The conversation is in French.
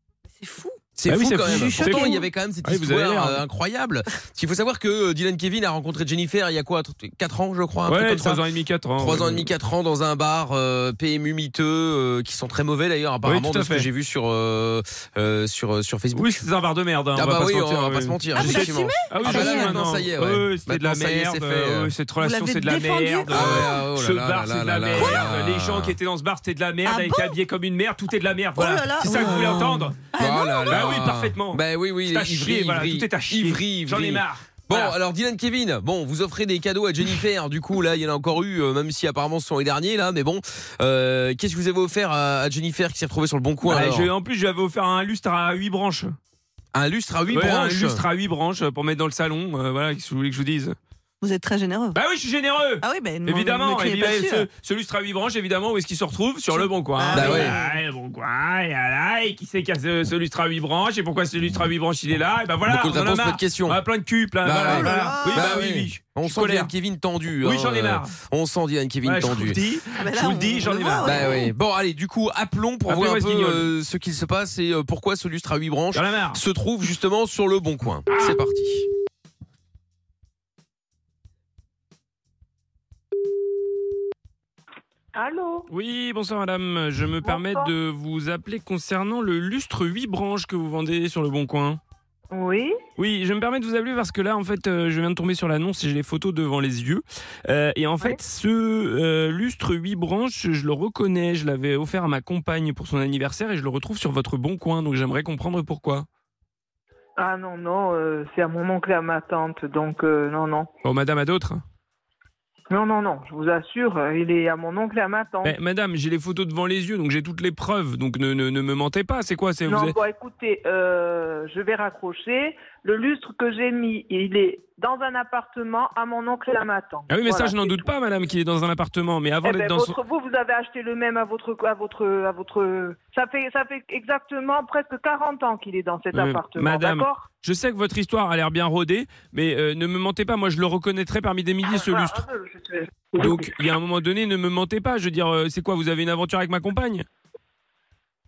C'est Ah fou oui, c'est quand fou. même. Je suis Pourtant, choquée. il y avait quand même cette Ah oui, vous avez histoire l'air. euh, incroyable. Parce qu'il faut savoir que euh, Dylan Kevin a rencontré Jennifer il y a quoi 4 ans, je crois. un truc Ouais, comme ça. 3 ans et demi, 4 ans. 3 ans et demi, 4 ans dans un bar euh, PMU miteux euh, qui sont très mauvais d'ailleurs apparemment Oui, tout à de ce que fait. j'ai vu sur euh, euh, sur euh, sur Facebook. Oui, c'est un bar de merde. hein, Ah on va bah pas oui, se mentir, on va oui. pas se mentir, Ah, vous effectivement. l'assumez Ah oui, Ah bah ça là, y est, maintenant ça y est, ouais. Ouais, c'était de la Maintenant, ça y est, merde. c'est fait, euh, euh. ouais, Cette Vous relation, l'avez c'est de la défendu merde. euh. Ah ouais, oh là Ce là là bar, c'est de là la là merde. là. Les gens qui étaient dans ce bar, c'était de la merde. Ah Elle était habillée comme une merde. Tout est de la merde. là Voilà. là. C'est ça que vous voulez Oh. entendre Ah là là. Bah oui, parfaitement. Bah oui, oui, C'est à Ivry, chier, voilà, Ivry, Tout est à chier. Ivry, J'en ai Ivry. marre. Bon, Voilà. alors Dylan Kevin, bon, vous offrez des cadeaux à Jennifer, du coup, là, il y en a encore eu, euh, même si apparemment ce sont les derniers, là, mais bon, euh, qu'est-ce que vous avez offert à, à Jennifer qui s'est retrouvée sur le bon coin Ouais, alors Bah, je- en plus, j'avais offert un lustre à 8 branches. Un lustre à 8 Ouais, branches Un lustre à 8 branches pour mettre dans le salon. euh, voilà, qu'est-ce que vous voulez que je vous dise Vous êtes très généreux. Bah oui, je suis généreux. Ah oui, ben ne m'en- ne me Évidemment, criez évidemment, pas dessus. ce, ce lustre à 8 branches, évidemment, où est-ce qu'il se retrouve Sur le bon coin. Ah Bah oui. ouais. le bon coin, et voilà, et qui c'est qui a ce, ce lustre à 8 branches Et pourquoi ce lustre à 8 branches il est là Et bah voilà, Beaucoup de on en a réponses, marre. pas de questions. On a plein de cul, plein Bah voilà, ouais. voilà. Oui, Bah bah oui, oui. oui. On Je sent colère. Dylan Kevin tendu. Oui, hein, j'en ai marre. euh, On sent Dylan Kevin Ouais, je vous tendu. le dis, Ah bah là, je vous le on dis, le j'en ai voit, marre. ouais. Bah ouais. Bon, allez, du coup, appelons pour Appelons voir un Wes peu Guignol. euh, ce qu'il se passe et euh, pourquoi ce lustre à 8 branches J'en ai marre. se trouve justement sur le bon coin. C'est parti. Allô Oui, bonsoir madame. Je me permets de vous appeler concernant le lustre 8 branches que vous vendez sur le bon coin. Oui. Oui, je me permets de vous appeler parce que là, en fait, euh, je viens de tomber sur l'annonce et j'ai les photos devant les yeux. Euh, et en fait, ce euh, lustre 8 branches, je le reconnais. Je l'avais offert à ma compagne pour son anniversaire et je le retrouve sur votre bon coin. Donc j'aimerais comprendre pourquoi. Ah non, non, euh, c'est à mon oncle et à ma tante, donc euh, non, non. Bon, madame, à d'autres hein. Non, non, non, je vous assure, euh, il est à mon oncle et à ma tante. Eh, Madame, j'ai les photos devant les yeux, donc j'ai toutes les preuves. Donc ne, ne, ne me mentez pas. C'est quoi c'est, non, vous êtes- bon, écoutez, euh, je vais raccrocher. le lustre que j'ai mis, il est dans un appartement à mon oncle et à ma tante. Ah oui, mais ça, Voilà. je n'en doute pas, madame, qu'il est dans un appartement. Mais avant Eh ben, d'être dans son. votre- Vous, vous avez acheté le même à votre, à votre, à votre. Ça fait, ça fait exactement presque 40 ans qu'il est dans cet Euh, appartement. Madame, D'accord je sais que votre histoire a l'air bien rodée, mais euh, ne me mentez pas, moi je le reconnaîtrais parmi des milliers ce lustre. Ah, je te- Donc il y a un moment donné, ne me mentez pas, je veux dire, euh, c'est quoi, vous avez une aventure avec ma compagne